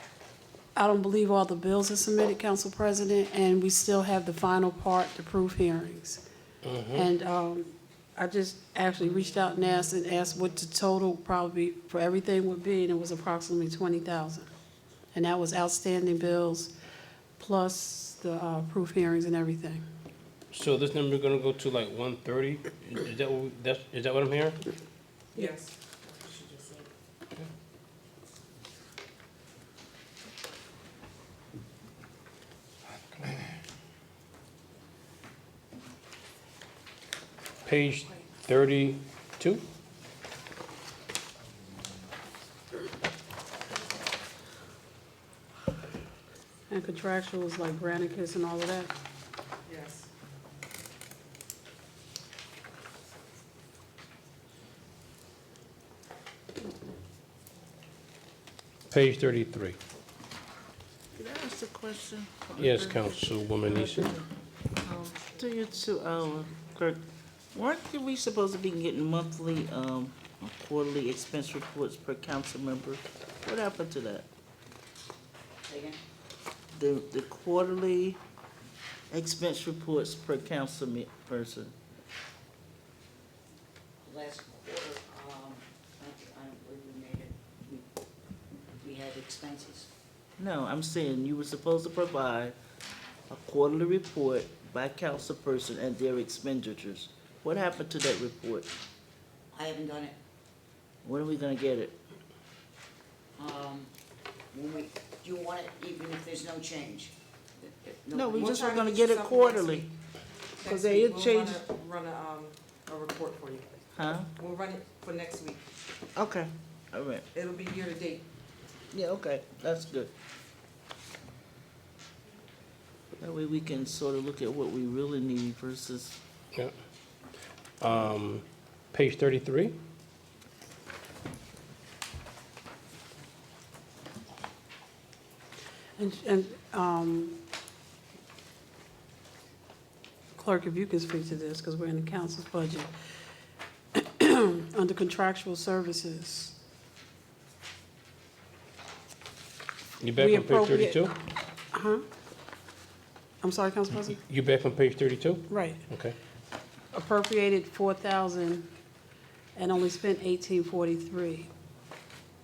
I don't believe all the bills are submitted, Council President, and we still have the final part, the proof hearings. And, um, I just actually reached out and asked, and asked what the total probably for everything would be, and it was approximately twenty thousand. And that was outstanding bills, plus the, uh, proof hearings and everything. So this number gonna go to like one thirty? Is that what, we- that's, is that what I'm hearing? Yes. Page thirty-two? And contractuals like Granicus and all of that. Yes. Page thirty-three. Can I ask a question? Yes, Councilwoman Easton. To you two, uh, Kirk, weren't we supposed to be getting monthly, um, or quarterly expense reports per council member? What happened to that? The, the quarterly expense reports per council me- person? Last quarter, um, I, I don't believe we made it. We- We had expenses. No, I'm saying you were supposed to provide a quarterly report by council person and their expenditures. What happened to that report? I haven't done it. When are we gonna get it? Um, when we, do you want it even if there's no change? If- if No, we nobody- We'll just try were to gonna get get you something it next quarterly. week. Cause Next they week, had we'll changed- Run a, run a, um, a report for you. Huh? We'll run it for next week. Okay, all right. It'll be year to date. Yeah, okay, that's good. That way we can sort of look at what we really need versus, Yeah. Um, page thirty-three? And, and, um, clerk, if you can speak to this, because we're in the council's budget. Under contractual services, You back We on page appropriate- thirty-two? huh? I'm sorry, Council President? You back on page thirty-two? Right. Okay. Appropriated four thousand and only spent eighteen forty-three.